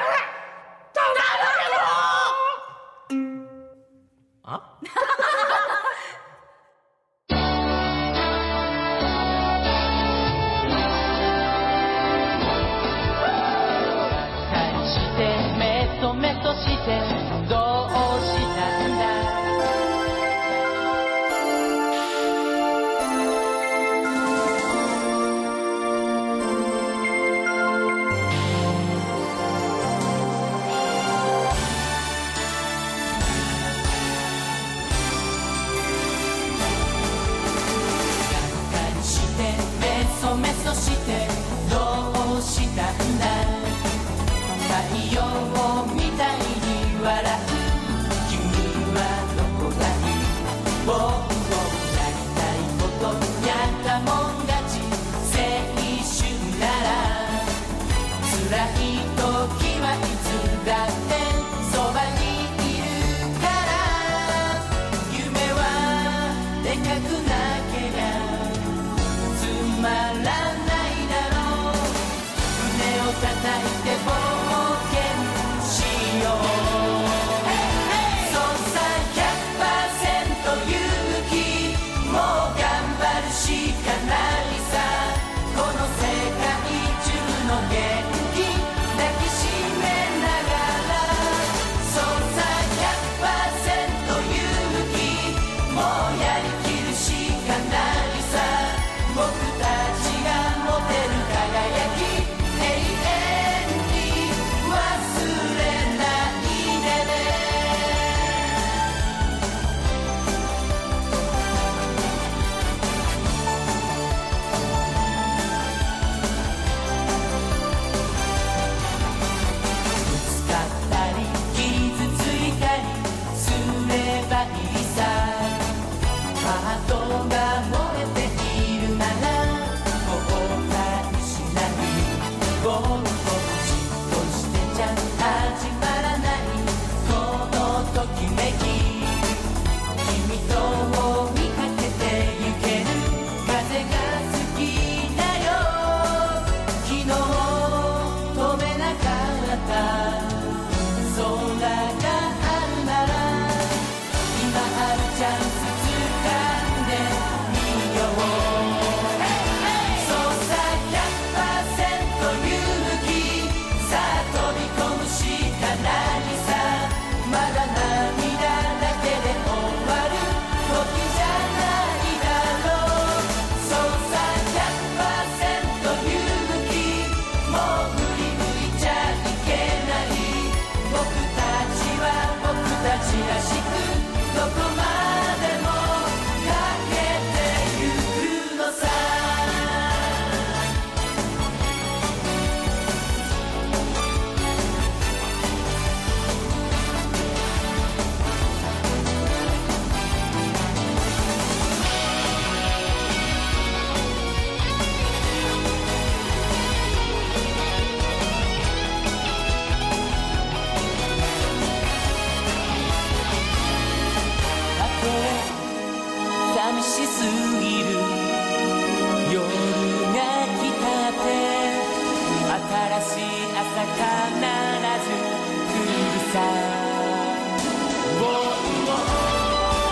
啊，返してメソメソしてどうしたんだ返してメソメソしてどうしたんだ太陽みたいに笑う君はどこがいい僕のやりたいことやったもん勝ち青春なら辛い時はいつだってそばにいるから夢はでかくなきゃつまらないだろう胸を叩いて冒険しようそうさ100%勇気もう頑張るしかないさこの世界中の元気抱きしめながらそうさ100%勇気もうやりきるしかないさ僕たちが持てる輝き永遠に忘れないでねぶつかったり傷ついたりすればいいさハートが燃えているなら後悔しないぼっとじっとしてちゃ始まらないこのときめき君とを見かけてゆける風が好きだよ昨日飛べなかった空があるなら今あるチャンス掴んでみようそうさ100%勇気さあ飛び込むしかないさまだ涙だけで終わる時じゃないだろうそうさ100%勇気もう振り向いちゃいけない僕たちは僕たちらしくどこまでも駆けてゆくのさ寂しすぎる夜が来たって新しい朝必ず来るさウォンウォ